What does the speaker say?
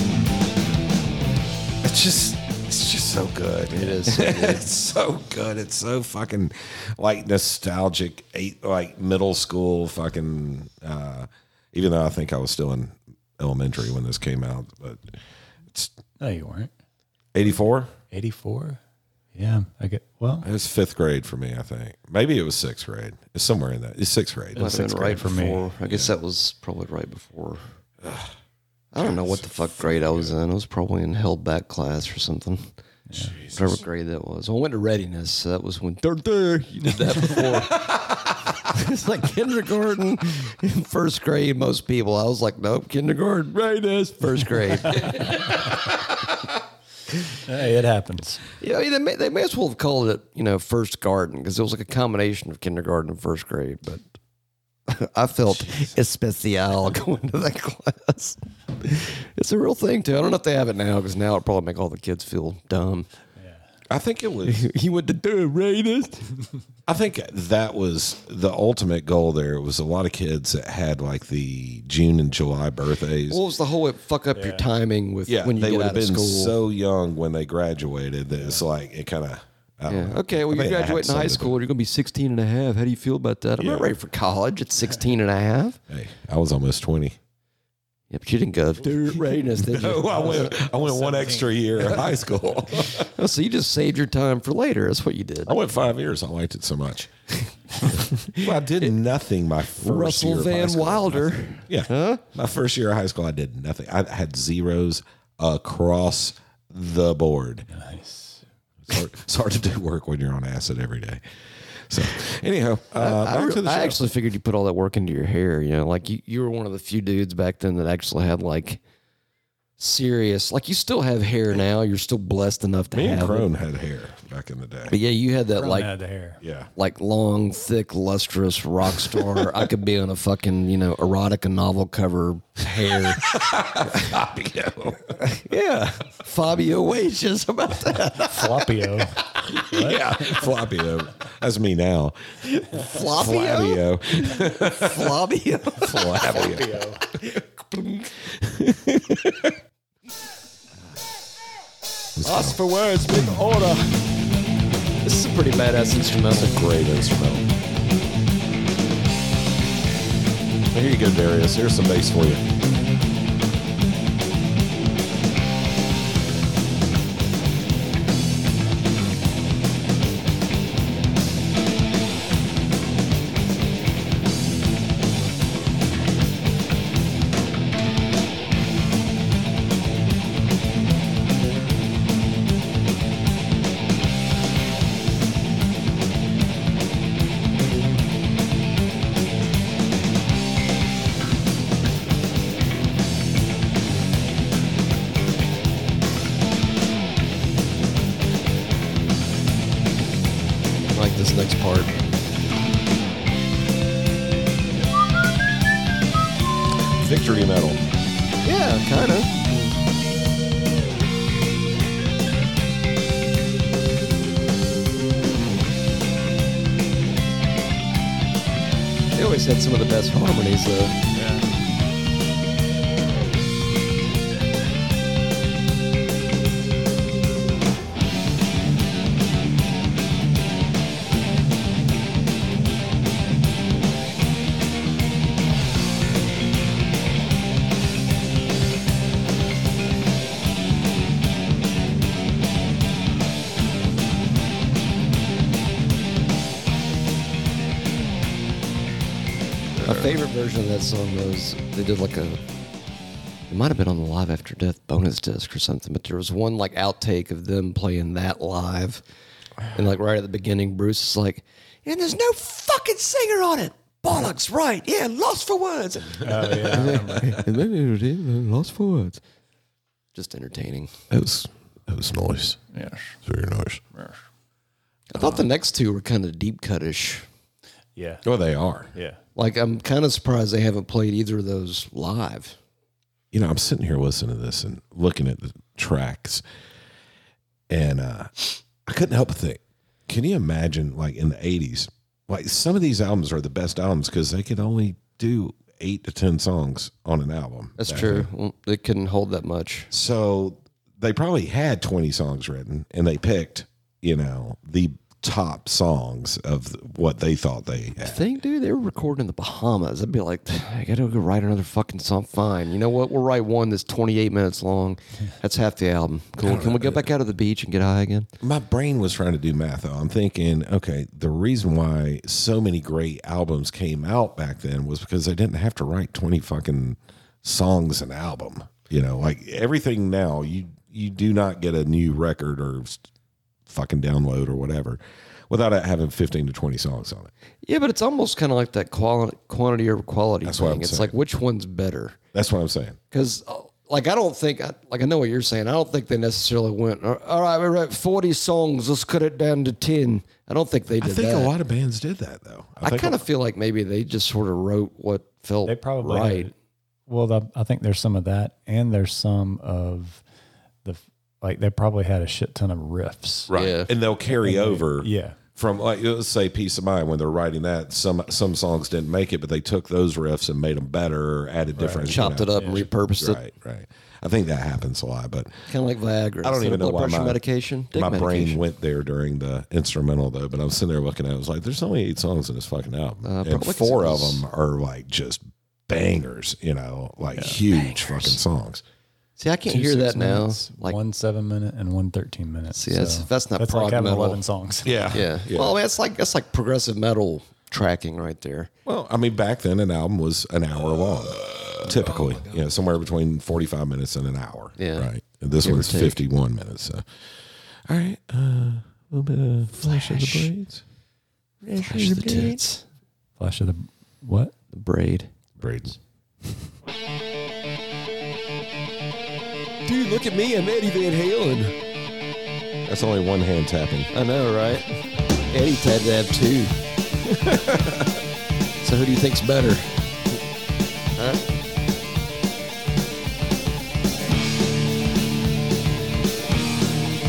It's just it's just so good. It is so good. it's so good. It's so fucking like nostalgic eight like middle school fucking uh even though I think I was still in elementary when this came out, but it's No, you weren't. 84? 84? Yeah. I get, well, It was fifth grade for me, I think. Maybe it was sixth grade. It's somewhere in that. It's sixth grade. Must have sixth been grade right for for me. before. I guess that was probably right before. I don't know what the fuck grade I was in. I was probably in held back class or something. Whatever grade that was. I went to readiness, so that was when third there you did that before. it's like kindergarten, first grade. Most people, I was like, nope, kindergarten, readiness, first grade. hey, it happens. you know, they may, they may as well have called it, you know, first garden because it was like a combination of kindergarten and first grade. But I felt especial going to that class. It's a real thing too. I don't know if they have it now because now it probably make all the kids feel dumb. I think it was He went to do Raiders. I think that was the ultimate goal there. It was a lot of kids that had like the June and July birthdays. What was the whole it fuck up your timing with yeah, when you they get would out have of been school? so young when they graduated that it's like it kind of. yeah. Okay, well, you graduate in high school, you're going to be 16 and a half. How do you feel about that? I'm not Yeah. ready for college at 16 and a half. Hey, I was almost twenty. Yeah, but you didn't go to Raiders, did you? Oh, I went. I went one extra year in high school. Oh, so you just saved your time for later. That's what you did. I went five years. I liked it so much. well, I did nothing my first Russell year of high Van school. Wilder. Yeah, my first year of high school, I did nothing. I had zeros across the board. Nice. It's hard, it's hard to do work when you're on acid every day. So, anyhow, uh, I, back re- to the I show. actually figured you put all that work into your hair. You know, like you, you were one of the few dudes back then that actually had like serious. Like you still have hair now. You're still blessed enough to Me and have it. Crone had hair back in the day. But yeah, you had that Like, like out of the hair. Yeah. like long, thick, lustrous rock star. I could be on a fucking you know erotica novel cover hair. yeah, Fabio wages about that Floppio. Yeah. Floppio. That's me now. Flavio. Flavio. Flavio. Flavio. Ask for words, big order. This is a pretty badass instrumental. Great instrumental. Here you go, Darius. Here's some bass for you. I like this next part. Victory medal. Yeah, kind of. They always had some of the best harmonies, though. My favorite version of that song was they did like a. It might have been on the Live After Death bonus disc or something, but there was one like outtake of them playing that live, and like right at the beginning, Bruce is like, "And there's no fucking singer on it." Bollocks, right? Yeah, lost for words. Oh, yeah. uh, lost for words. Just entertaining. It was, it was nice. yes. Very nice. I thought the next two were kind of deep cutish. Yeah. Well, they are. Yeah. Like I'm kind of surprised they haven't played either of those live. you know, I'm sitting here listening to this and looking at the tracks, and uh, I couldn't help but think, can you imagine, like in the '80s, like some of these albums are the best albums because they could only do eight to ten songs on an album. That's back true. then. Well, they couldn't hold that much. So they probably had 20 songs written, and they picked, you know, the top songs of what they thought they had. Thing, dude, they were recording in the Bahamas. I'd be like, I gotta go write another fucking song. Fine. You know what? We'll write one that's 28 minutes long. That's half the album. Cool. Can we go back out to the beach and get high again? my brain was trying to do math though. I'm thinking, okay, the reason why so many great albums came out back then was because they didn't have to write 20 fucking songs an album. You know, like everything now, you you do not get a new record or s- fucking download or whatever without it having 15 to 20 songs on it. Yeah, but it's almost kind of like that quality, quantity over quality That's what thing. I'm it's saying. like which one's better. That's what I'm saying. Because, like, I don't think, I- like, I know what you're saying. I don't think they necessarily went, all all right, we wrote 40 songs, let's cut it down to 10. I don't think they did I think that. a lot of bands did that though. I think kind of feel like maybe they just sort of wrote what felt They probably right. had- well, the, I think there's some of that, and there's some of the f- like they probably had a shit ton of riffs. right. Yeah. And they'll carry over Yeah. from like let's say peace of mind when they're writing that some some songs didn't make it but they took those riffs and made them better or added different you Chopped know. it up and repurposed it. right right i think that happens a lot but Kind of like Viagra. i don't Instead even of know blood why pressure my, medication. dick my brain medication. went there during the instrumental though but i'm sitting there looking at it I was like there's only eight songs in this fucking album Uh, and probably 'cause four it of was- them are like just bangers you know like huge fucking songs See, I can't Two hear six that minutes, now. Like, one seven minute and one 13 minute. See, that's- that's not that's like prog having metal. 11 songs. yeah yeah. Well, I mean, it's like that's like progressive metal tracking right there. Well, I mean, back then an album was an hour long, typically, you know, somewhere between forty-five minutes and an hour. Oh Yeah. right. And this Give or one's take. fifty-one minutes. So. All right, a little bit of flash of the braids. Flash the tits. Flash of the what? The braid. Braids. Dude, look at me. I'm Eddie Van Halen. That's only one hand tapping. I know, right? Eddie's had to have two. so who do you think's better? Huh?